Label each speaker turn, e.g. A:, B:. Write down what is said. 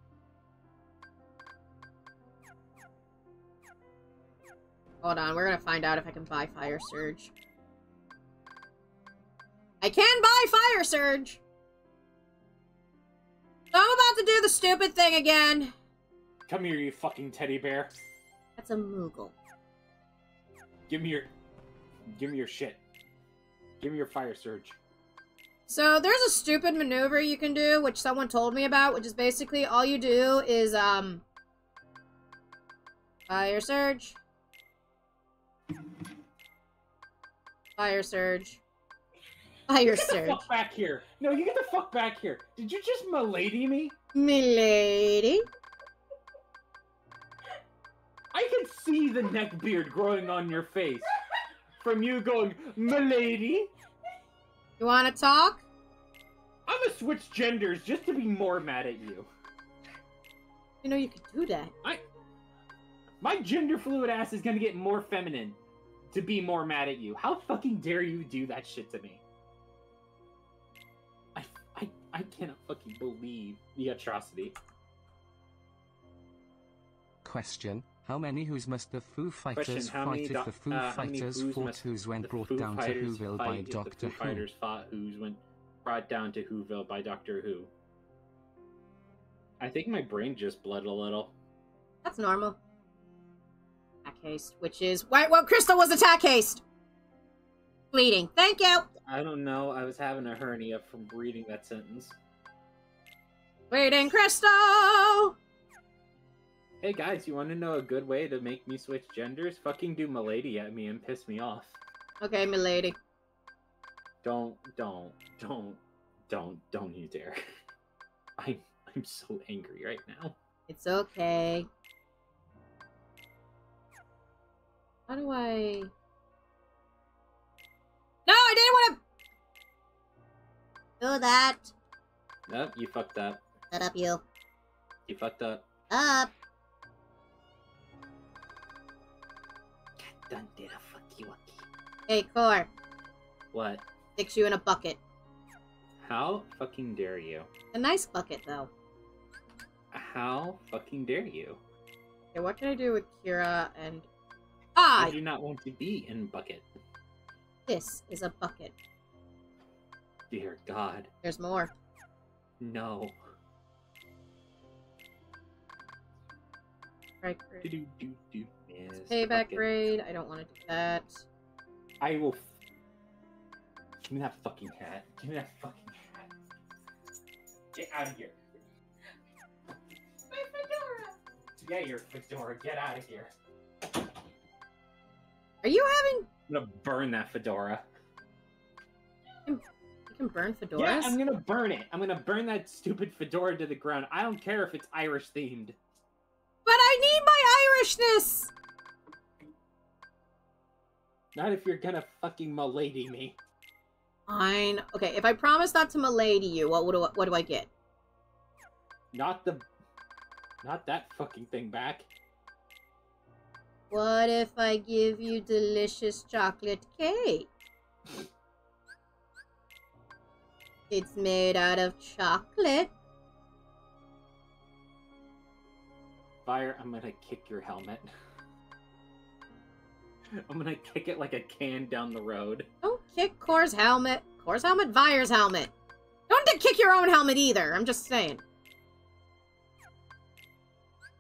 A: Hold on, we're gonna find out if I can buy fire surge. I can buy fire surge. So I'm about about to do the stupid thing again.
B: Come here, you fucking teddy bear.
A: That's a Moogle.
B: Give me your, give me your shit. Give me your fire surge.
A: So there's a stupid maneuver you can do, which someone told me about, which is basically all you do is um fire surge, fire surge, fire Surge.
B: Get the
A: surge.
B: fuck back here. No, you get the fuck back here. Did you just milady me?
A: Milady.
B: I can see the neck beard growing on your face. From you going, milady.
A: You want to talk?
B: I'm gonna switch genders just to be more mad at you.
A: You know you could do that.
B: I, My gender fluid ass is gonna get more feminine to be more mad at you. How fucking dare you do that shit to me? I, I, I cannot fucking believe the atrocity.
C: Question: How many Who's must the Foo Fighters
B: Question:
C: fight if the Foo
B: uh,
C: Fighters
B: Who's
C: fought Who's when brought down to Whoville by
B: if
C: Doctor
B: the Foo
C: Who?
B: Fighters fought Who's when brought down to Whoville by Doctor Who. I think my brain just bled a little.
A: That's normal. Haste, which is why well Crystal was attack haste. Bleeding. Thank you.
B: I don't know. I was having a hernia from reading that sentence.
A: Bleeding Crystal.
B: Hey guys, you want to know a good way to make me switch genders? Fucking do milady at me and piss me off.
A: Okay, milady.
B: Don't, don't, don't, don't, don't you dare. I'm, I'm so angry right now.
A: It's okay. How do I? No, I didn't want to do that.
B: Nope, you fucked up.
A: Shut up, you.
B: You fucked up.
A: Up.
B: Done did a fuck you up.
A: Hey, Core.
B: What?
A: Sticks you in a bucket.
B: How fucking dare you?
A: A nice bucket, though.
B: How fucking dare you?
A: Okay, what can I do with Kira and...
B: I do not want to be in bucket.
A: this is a bucket.
B: Dear God,
A: There's more.
B: no.
A: Right,
B: Do do do do. Yes,
A: Payback
B: bucket.
A: raid. I don't want to do that.
B: I will. F- Give me that fucking hat. Give me that fucking hat. Get out of here.
A: My fedora.
B: Yeah, your fedora. Get out of here.
A: Are you having?
B: I'm gonna burn that fedora.
A: You can burn fedoras.
B: Yeah, I'm gonna burn it. I'm gonna burn that stupid fedora to the ground. I don't care if it's Irish themed.
A: But I need my Irishness.
B: Not if you're gonna fucking milady me.
A: Fine. Okay, if I promise not to milady you, what do I, what do I get?
B: Not the. Not that fucking thing back.
A: What if I give you delicious chocolate cake? It's made out of chocolate.
B: Fire, I'm gonna kick your helmet. I'm gonna kick it like a can down the road.
A: Don't kick Core's helmet. Core's helmet, Vire's helmet. Don't kick your own helmet either. I'm just saying.